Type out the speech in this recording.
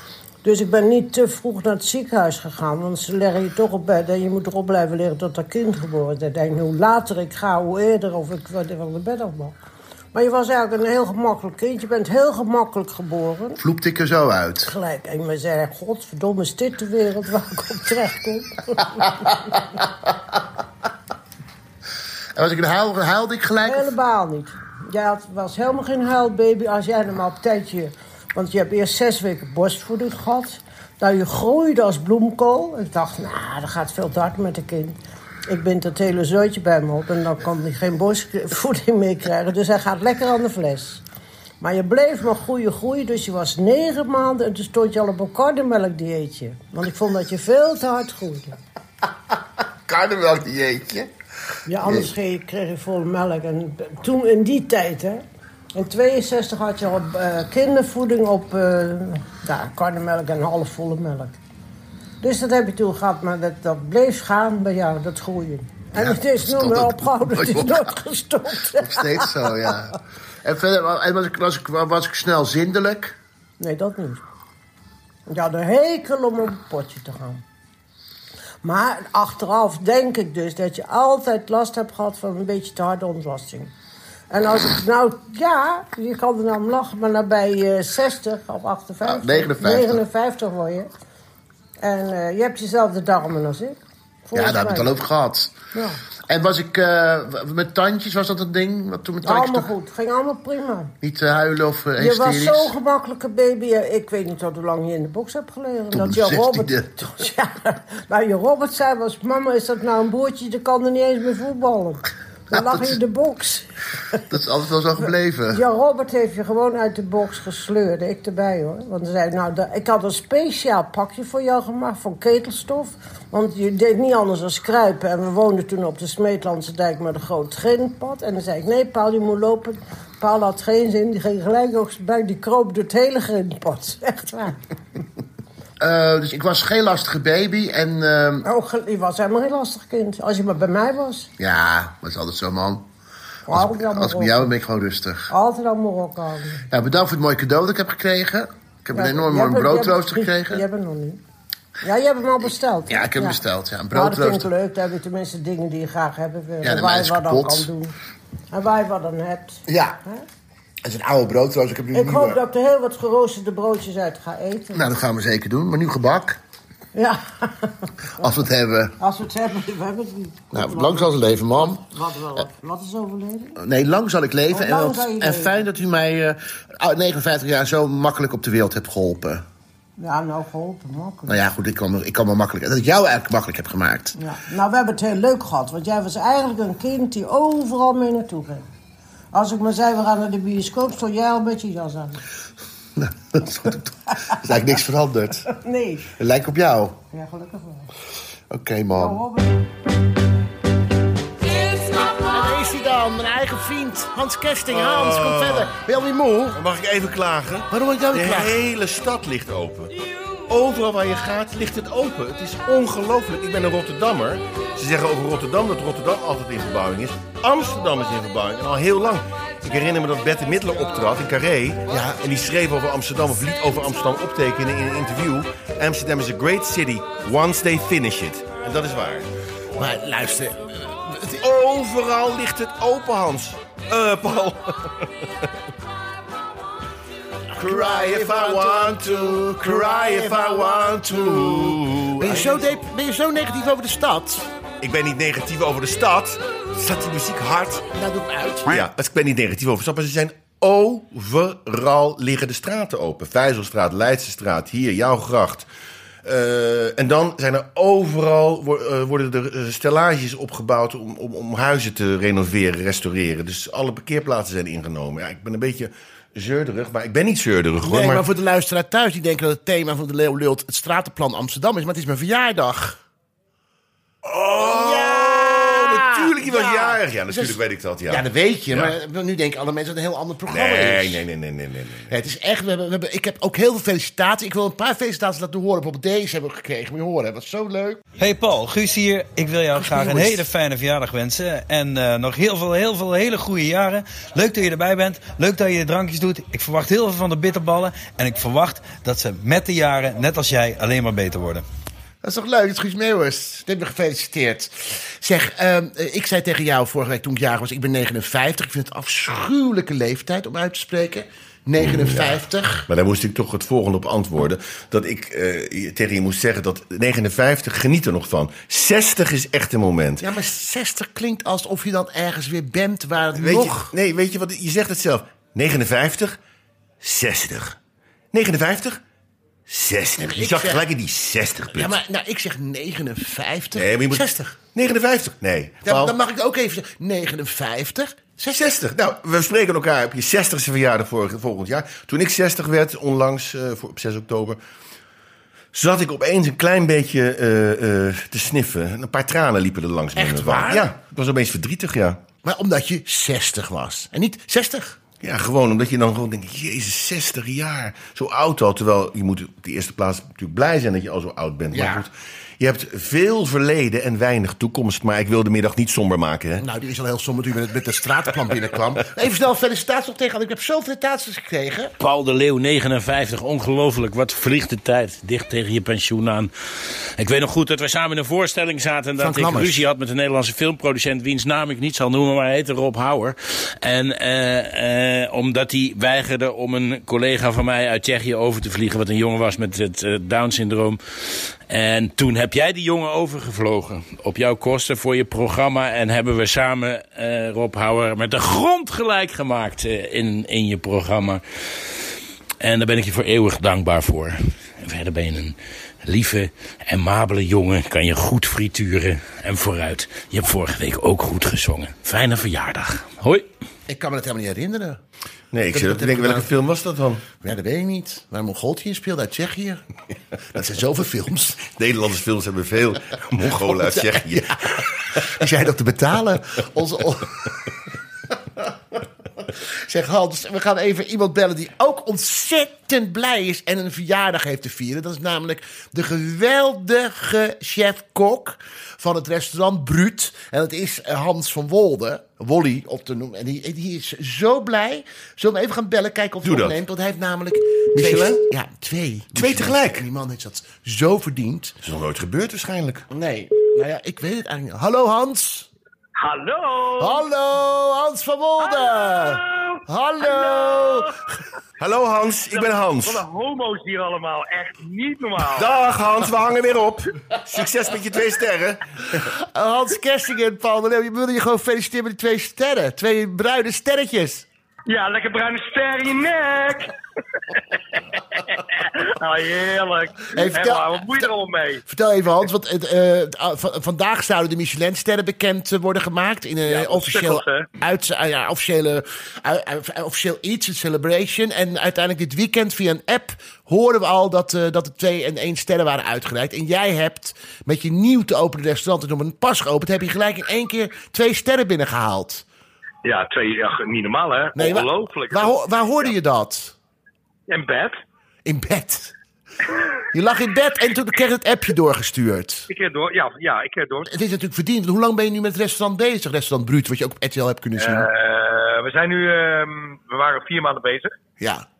Dus ik ben niet te vroeg naar het ziekenhuis gegaan, want ze leggen je toch op bed en je moet erop blijven liggen tot dat kind geboren is. Ik denk, hoe later ik ga, hoe eerder of ik wel- van de bed af mag. Maar je was eigenlijk een heel gemakkelijk kind. Je bent heel gemakkelijk geboren. Vloept ik er zo uit? Gelijk. En je zei, godverdomme, is dit de wereld waar ik op terecht kom? En was ik een huil, huilde ik gelijk? of- Helemaal niet. Jij had, was helemaal geen huilbaby als jij hem op tijdje... Want je hebt eerst zes weken borstvoeding gehad. Nou, je groeide als bloemkool. Ik dacht, nou, dat gaat veel te hard met een kind. Ik bind dat hele zootje bij me op en dan kan hij geen borstvoeding meer krijgen. Dus hij gaat lekker aan de fles. Maar je bleef maar groeien, groeien. Dus je was negen maanden en toen stond je al op een kardemelkdieetje. Want ik vond dat je veel te hard groeide. Karnemelk dieetje. Ja, anders kreeg je, kreeg je volle melk. En toen in die tijd, hè. In 62 had je al eh, kindervoeding op eh ja, karnemelk en halfvolle melk. Dus dat heb je toen gehad, maar dat, dat bleef gaan bij jou, dat groeien. En Ja, het is dat nooit meer stond- opgehouden, het is Nooit nooit opgehouden. gestopt. Nog steeds zo, ja. En verder, en was, ik, was, ik, was ik snel zindelijk? Nee, dat niet. Ik had een hekel om op een potje te gaan. Maar achteraf denk ik dus dat je altijd last hebt gehad van een beetje te harde ontlasting. En als ik nou, ja, je kan er nou om lachen, maar dan bij eh, 60 of 58. Ah, 59. 59 word je. En eh, je hebt dezelfde darmen als ik. ja, Volgens daar heb ik het al mij. over gehad. Ja. En was ik eh, w- met tandjes, was dat een ding? Wat toen met tandjes Nou, Allemaal toch goed, ging allemaal prima. niet eh, huilen of eh, Je was hysterisch? zo'n gemakkelijke baby. Ik weet niet tot hoe lang je in de box hebt gelegen. Tot dat de je Robert, 16e. tot- ja, nou, je Robert zei was... Mama, is dat nou een boertje? Die kan er niet eens meer voetballen. Dan Nou, lag dat je is- in de box. Dat is altijd wel zo gebleven. Ja, Robert heeft je gewoon uit de box gesleurd. Ik erbij hoor. Want hij zei, nou, da- ik had een speciaal pakje voor jou gemaakt van ketelstof. Want je deed niet anders dan kruipen. En we woonden toen op de Smeetlandse dijk met een groot grindpad. En dan zei ik, nee, Paul, je moet lopen. Paul had geen zin. Die ging gelijk ook bij. Die kroop door het hele grindpad. Echt waar. Eh, dus ik was geen lastige baby en... ehm, Oh, ge- je was helemaal geen lastig kind. Als je maar bij mij was. Ja, maar het is altijd zo, man. Altijd Als, aan als ik Marokko. met jou ben, ben ik gewoon rustig. Altijd aan Marokko houden. Nou, bedankt voor het mooie cadeau dat ik heb gekregen. Ik heb een enorm warm broodrooster Je gekregen. hebt hem nog niet. Ja, je hebt hem al besteld. Ja, ik heb hem besteld, ja, een Maar dat vind ik broodrooster. leuk. Dan heb je tenminste dingen die je graag hebben wil. Ja, de en waar mijne je is wat aan kapot. kan doen. En waar je wat aan hebt. Ja, Hè? het is een oude broodrooster. Ik heb nu een Ik hoop nieuwe. dat er heel wat geroosterde broodjes uit ga eten. Nou, dat gaan we zeker doen. Maar nu gebak. Ja, Als we het hebben. als we het hebben, we hebben het niet. Nou, lang zal ze leven, mam. Wat, wel, wat is overleden? Nee, lang zal ik leven. en, Oh, lang wat- zal je en leven. fijn dat u mij eh, ah, 59 jaar zo makkelijk op de wereld hebt geholpen. Ja, nou geholpen, makkelijk. Nou ja, goed, ik kan, me- ik kan me makkelijk... Dat ik jou eigenlijk makkelijk heb gemaakt. Ja. Nou, we hebben het heel leuk gehad, want jij was eigenlijk een kind die overal mee naartoe ging. Als ik maar zei, we gaan naar de bioscoop, stond jij al met je jas aan. Nou, dat is goed. Er is eigenlijk niks veranderd. Nee. Het lijkt op jou. Ja, gelukkig wel. Oké, mam. Nou, Robin. Daar is hij dan, mijn eigen vriend, Hans Kesting. Hans, kom verder. Ben je alweer moe? Oh. Mag ik even klagen? Waarom word jij De weer klaar? hele stad ligt open. Overal waar je gaat ligt het open. Het is ongelooflijk. Ik ben een Rotterdammer. Ze zeggen over Rotterdam dat Rotterdam altijd in verbouwing is. Amsterdam is in verbouwing en al heel lang. Ik herinner me dat Bette Midler optrad in Carré. Ja. En die schreef over Amsterdam of liet over Amsterdam optekenen in een interview. Amsterdam is a great city once they finish it. En dat is waar. Maar luister, eh, het- Overal ligt het open, Hans. Eh, Paul. cry if I want to, cry if I want to. ben je, zo de- ben je zo negatief over de stad? Ik ben niet negatief over de stad. Staat die muziek hard? Nou, doe het uit. Ja, ik ben niet negatief over de stad, maar ze zijn overal liggen de straten open. Vijzelstraat, Leidsestraat, hier, jouw gracht. Eh, en dan zijn er overal wo- eh, worden er eh, stellages opgebouwd om, om, om huizen te renoveren, restaureren. Dus alle parkeerplaatsen zijn ingenomen. Ja, ik ben een beetje zeurderig, maar ik ben niet zeurderig hoor. Nee, maar maar voor de luisteraar thuis, die denken dat het thema van de Leeuw Lult het stratenplan Amsterdam is. Maar het is mijn verjaardag. Oh, natuurlijk, je was Ja. jarig. Ja, Dus- natuurlijk weet ik dat, ja. Ja, dat weet je. Ja. Maar nu denken alle mensen dat het een heel ander programma nee, is. nee, nee, nee, nee, nee, nee. Ja, het is echt, we hebben, we hebben, ik heb ook heel veel felicitaties. Ik wil een paar felicitaties laten horen. Bijvoorbeeld deze hebben we gekregen. Moet je horen, dat was zo leuk. Hey Paul, Guus hier. Ik wil jou graag een hele fijne verjaardag wensen. En eh, nog heel veel, heel veel hele goede jaren. Leuk dat je erbij bent. Leuk dat je de drankjes doet. Ik verwacht heel veel van de bitterballen. En ik verwacht dat ze met de jaren, net als jij, alleen maar beter worden. Dat is toch leuk, dat is Guus Meeuwers. Dit hebben we gefeliciteerd. Zeg, ehm, eh, ik zei tegen jou vorige week toen ik jarig was... ik ben 59, ik vind het een afschuwelijke leeftijd om uit te spreken. 59. Maar daar moest ik toch het volgende op antwoorden. Dat ik eh, tegen je moest zeggen dat 59 geniet er nog van. 60 is echt een moment. Ja, maar 60 klinkt alsof je dan ergens weer bent waar het weet nog... Je, nee, weet je wat? Je zegt het zelf. 59, 60. 59, 60. Je Ik zag zeg- gelijk in die 60 punt. Ja, maar nou, ik zeg 59, Nee, maar je moet- 60. 59? Nee. Dan, Paul. dan mag ik ook even zeggen, 59, 60. 60. Nou, we spreken elkaar op je 60ste verjaardag vorig- volgend jaar. Toen ik 60 werd, onlangs eh, voor, op 6 oktober, zat ik opeens een klein beetje eh, eh, te sniffen. Een paar tranen liepen er langs. Echt mijn wang. waar? Ja, ik was opeens verdrietig, ja. Maar omdat je 60 was. En niet 60. Ja, gewoon omdat je dan gewoon denkt, jezus, 60 jaar, zo oud al. Terwijl je moet op de eerste plaats natuurlijk blij zijn dat je al zo oud bent. Ja. Maar goed, je hebt veel verleden en weinig toekomst. Maar ik wil de middag niet somber maken, hè. Nou, die is al heel somber toen je met, met de straatplan binnenkwam. Even snel felicitaties nog tegen. want Ik heb zoveel felicitaties gekregen. Paul de Leeuw, 59. Ongelooflijk, wat vliegt de tijd dicht tegen je pensioen aan. Ik weet nog goed dat wij samen in een voorstelling zaten... en dat Frank ik Lammers. ruzie had met een Nederlandse filmproducent... wiens naam ik niet zal noemen, maar hij heette Rob Houwer. En eh, eh, omdat hij weigerde om een collega van mij uit Tsjechië over te vliegen... wat een jongen was met het eh, Down-syndroom. En toen heb jij die jongen overgevlogen op jouw kosten voor je programma. En hebben we samen eh, Rob Houwer met de grond gelijk gemaakt eh, in, in je programma. En daar ben ik je voor eeuwig dankbaar voor. En verder ben je een lieve, amabele jongen. Kan je goed frituren en vooruit. Je hebt vorige week ook goed gezongen. Fijne verjaardag. Hoi. Ik kan me dat helemaal niet herinneren. Nee, ik Dat- dat zit ook te heb ik denken, welke nou- film was dat dan? Ja, dat weet ik niet. Waar Mongooltje in speelde uit Tsjechië. Dat zijn zoveel films. Nederlandse films hebben veel Mongolen uit Tsjechië. Die zijn dat te betalen. Onze, on- zeg Hans, dus we gaan even iemand bellen die ook ontzettend blij is en een verjaardag heeft te vieren. Dat is namelijk de geweldige chef-kok van het restaurant Bruut. En dat is eh, Hans van Wolde, Wolly op te noemen. En die, die is zo blij. Zullen we hem even gaan bellen, kijken of hij Doe dat. opneemt? Want hij heeft namelijk Michelin? twee... Ja, twee. Twee tegelijk? En die man heeft dat zo verdiend. Dat is nog nooit gebeurd waarschijnlijk. Nee, nou ja, ik weet het eigenlijk niet. Hallo Hans. Hallo! Hallo, Hans van Wolde. Hallo! Hallo. Hallo Hans, ik ben Wat Hans. een homo's hier allemaal. Echt niet normaal. Dag Hans, we hangen weer op. Succes met je twee sterren. Eh, Hans Kersting en Paul de Leeuw. Je wilde je gewoon feliciteren met die twee sterren. Twee bruine sterretjes. Ja, lekker bruine ster in je nek. oh, heerlijk. Hey, vertel- Echt waar, wat moet je er allemaal mee? Vertel even Hans, want het, eh, het, ah, v- vandaag zouden de Michelinsterren bekend eh, worden gemaakt in een wat officieel, sukkels, uit, ah, ja, officiële, ui- ui- officieel iets, een celebration. En uiteindelijk dit weekend via een app horen we al dat, eh, dat er twee en één sterren waren uitgereikt. En jij hebt met je nieuw te openen restaurant, het nog een pas geopend, heb je gelijk in één keer twee sterren binnengehaald. Ja, twee, ja, niet normaal hè? wa- Ongelooflijk. Waar, ho- waar hoorde je dat? En bed. In bed. Je lag in bed en toen kreeg je het appje doorgestuurd. Ik keer door. Ja, ja ik keer door. Het is natuurlijk verdiend. want Hoe lang ben je nu met het restaurant bezig? Restaurant Bruut, wat je ook op RTL hebt kunnen zien. Eh, we zijn nu, ehm, we waren vier maanden bezig. ja.